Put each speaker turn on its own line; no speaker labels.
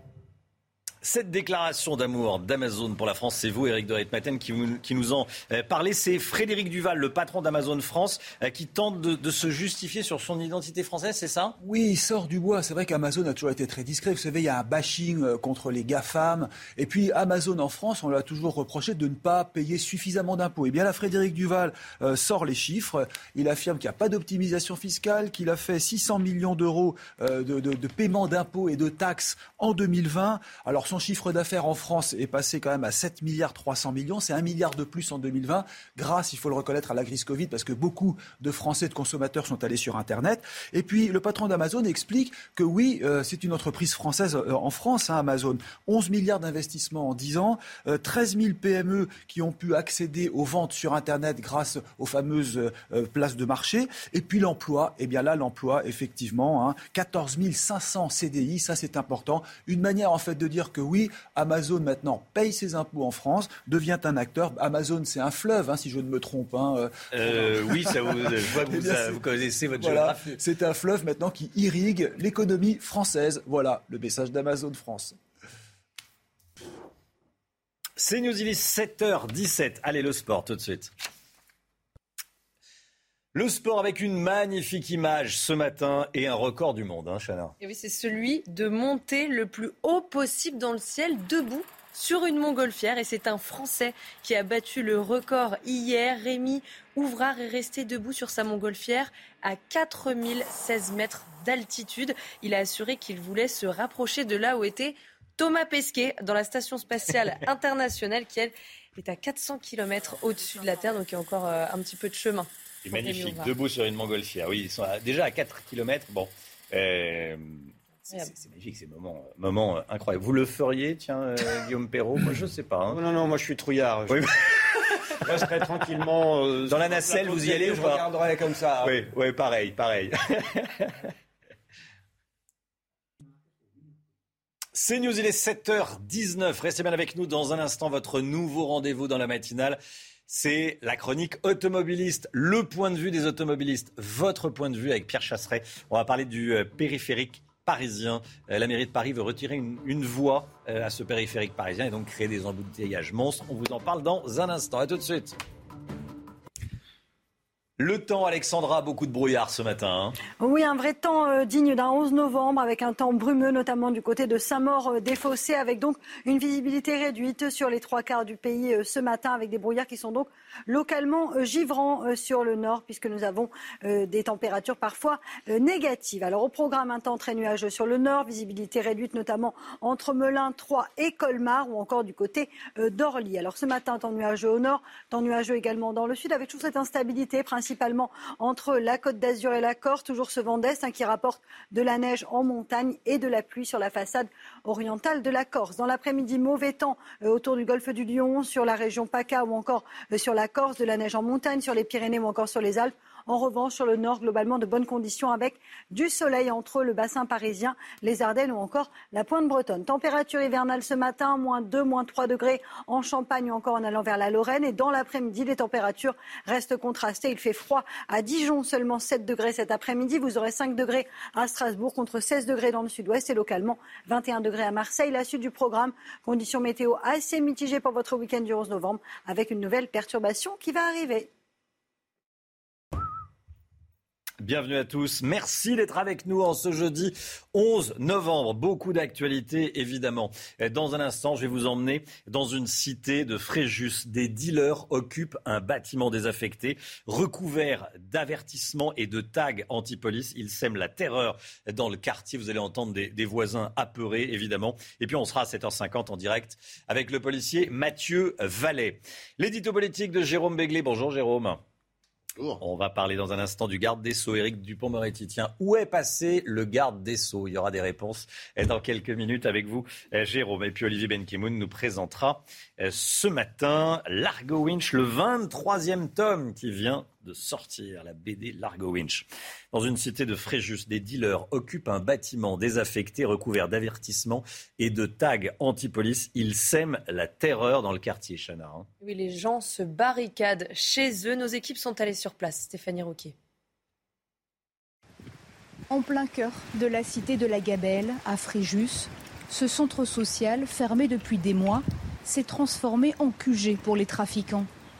Cette déclaration d'amour d'Amazon pour la France, c'est vous, Eric de Ritmaten, qui, qui, nous en euh, parlez. C'est Frédéric Duval, le patron d'Amazon France, euh, qui tente de, se justifier sur son identité française, c'est ça?
Oui, il sort du bois. C'est vrai qu'Amazon a toujours été très discret. Vous savez, il y a un bashing euh, contre les GAFAM. Et puis, Amazon en France, on l'a toujours reproché de ne pas payer suffisamment d'impôts. Et bien là, Frédéric Duval sort les chiffres. Il affirme qu'il n'y a pas d'optimisation fiscale, qu'il a fait 600 millions d'euros de, de, de paiement d'impôts et de taxes en 2020. Alors, son chiffre d'affaires en France est passé quand même à 7 milliards 300 millions. C'est un milliard de plus en 2020, grâce, il faut le reconnaître, à la crise Covid, parce que beaucoup de Français, de consommateurs sont allés sur Internet. Et puis, le patron d'Amazon explique que oui, euh, c'est une entreprise française euh, en France, hein, Amazon. 11 milliards d'investissements en 10 ans, 13 000 PME qui ont pu accéder aux ventes sur Internet grâce aux fameuses euh, places de marché. Et puis l'emploi, eh bien là, l'emploi, effectivement, hein, 14 500 CDI, ça c'est important. Une manière en fait de dire que oui, Amazon maintenant paye ses impôts en France, devient un acteur. Amazon, c'est un fleuve, hein, si je ne me trompe. Hein,
euh. Euh, oui, ça vous, je vois que eh vous, connaissez votre géographie.
C'est un fleuve maintenant qui irrigue l'économie française. Voilà le message d'Amazon France.
C'est News, il est 7h17. Allez, le sport tout de suite. Le sport avec une magnifique image ce matin et un record du monde, hein, Chana.
Et oui, c'est celui de monter le plus haut possible dans le ciel, debout sur une montgolfière. Et c'est un Français qui a battu le record hier. Rémi Ouvrard est resté debout sur sa montgolfière à 4016 mètres d'altitude. Il a assuré qu'il voulait se rapprocher de là où était Thomas Pesquet dans la station spatiale internationale qui, elle, est à 400 km au-dessus de la Terre. Donc il y a encore euh, un petit peu de chemin.
C'est magnifique, debout sur une montgolfière. Oui, ils sont déjà à 4 km. Bon. Euh, c'est magique, c'est moment, moment euh, incroyable. Vous le feriez, tiens, euh, Guillaume Perrault? Moi, je ne sais pas. Hein.
Non, non, moi, je suis trouillard. Je... resterai tranquillement.
Dans la nacelle, vous y allez
ou Je regarderai comme ça.
Oui, oui, pareil, pareil. C'est News, il est 7h19. Restez bien avec nous dans un instant, votre nouveau rendez-vous dans la matinale c'est la chronique automobiliste, le point de vue des automobilistes, votre point de vue avec Pierre Chasseret. On va parler du euh, périphérique parisien. Euh, la mairie de Paris veut retirer une, voie euh, à ce périphérique parisien et donc créer des embouteillages monstres. On vous en parle dans un instant. À tout de suite. Le temps, Alexandra, beaucoup de brouillard ce matin. Hein.
Oui, un vrai temps euh, digne d'un 11 novembre avec un temps brumeux, notamment du côté de Saint-Maur-des-Fossés, avec donc une visibilité réduite sur les trois quarts du pays ce matin, avec des brouillards qui sont donc localement givrants sur le nord, puisque nous avons des températures parfois négatives. Alors au programme, un temps très nuageux sur le nord, visibilité réduite notamment entre Melun, Troyes et Colmar, ou encore du côté d'Orly. Alors ce matin, temps nuageux au nord, temps nuageux également dans le sud, avec toute cette instabilité, principalement entre la Côte d'Azur et la Corse, toujours ce vent d'est hein, qui rapporte de la neige en montagne et de la pluie sur la façade orientale de la Corse. Dans l'après-midi, mauvais temps euh, autour du golfe du Lion, sur la région PACA ou encore euh, sur la Corse, de la neige en montagne, sur les Pyrénées ou encore sur les Alpes. En revanche, sur le nord, globalement de bonnes conditions avec du soleil entre le bassin parisien, les Ardennes ou encore la pointe bretonne. Température hivernale ce matin, moins 2, moins 3 degrés en Champagne ou encore en allant vers la Lorraine. Et dans l'après-midi, les températures restent contrastées. Il fait froid à Dijon, seulement 7 degrés cet après-midi. Vous aurez 5 degrés à Strasbourg contre 16 degrés dans le sud-ouest et localement 21 degrés à Marseille. La suite du programme, conditions météo assez mitigées pour votre week-end du 11 novembre avec une nouvelle perturbation qui va arriver.
Bienvenue à tous. Merci d'être avec nous en ce jeudi 11 novembre. Beaucoup d'actualités, évidemment. Dans un instant, je vais vous emmener dans une cité de Fréjus. Des dealers occupent un bâtiment désaffecté, recouvert d'avertissements et de tags anti-police. Ils sèment la terreur dans le quartier. Vous allez entendre des, voisins apeurés, évidemment. Et puis, on sera à 7h50 en direct avec le policier Mathieu Vallet. L'édito politique de Jérôme Béglé. Bonjour, Jérôme. On va parler dans un instant du garde des Sceaux, Éric Dupont-Moretti. Tiens, où est passé le garde des Sceaux? Il y aura des réponses dans quelques minutes avec vous, euh, Jérôme. Et puis Olivier Benkimoun nous présentera euh, ce matin Largo Winch, le 23e tome qui vient de sortir, la BD Largo Winch. Dans une cité de Fréjus, des dealers occupent un bâtiment désaffecté recouvert d'avertissements et de tags anti-police. Ils sèment la terreur dans le quartier, Chana. Hein.
Oui, les gens se barricadent chez eux. Nos équipes sont allées sur place. Stéphanie Roquet.
En plein cœur de la cité de la Gabelle, à Fréjus, ce centre social, fermé depuis des mois, s'est transformé en QG pour les trafiquants.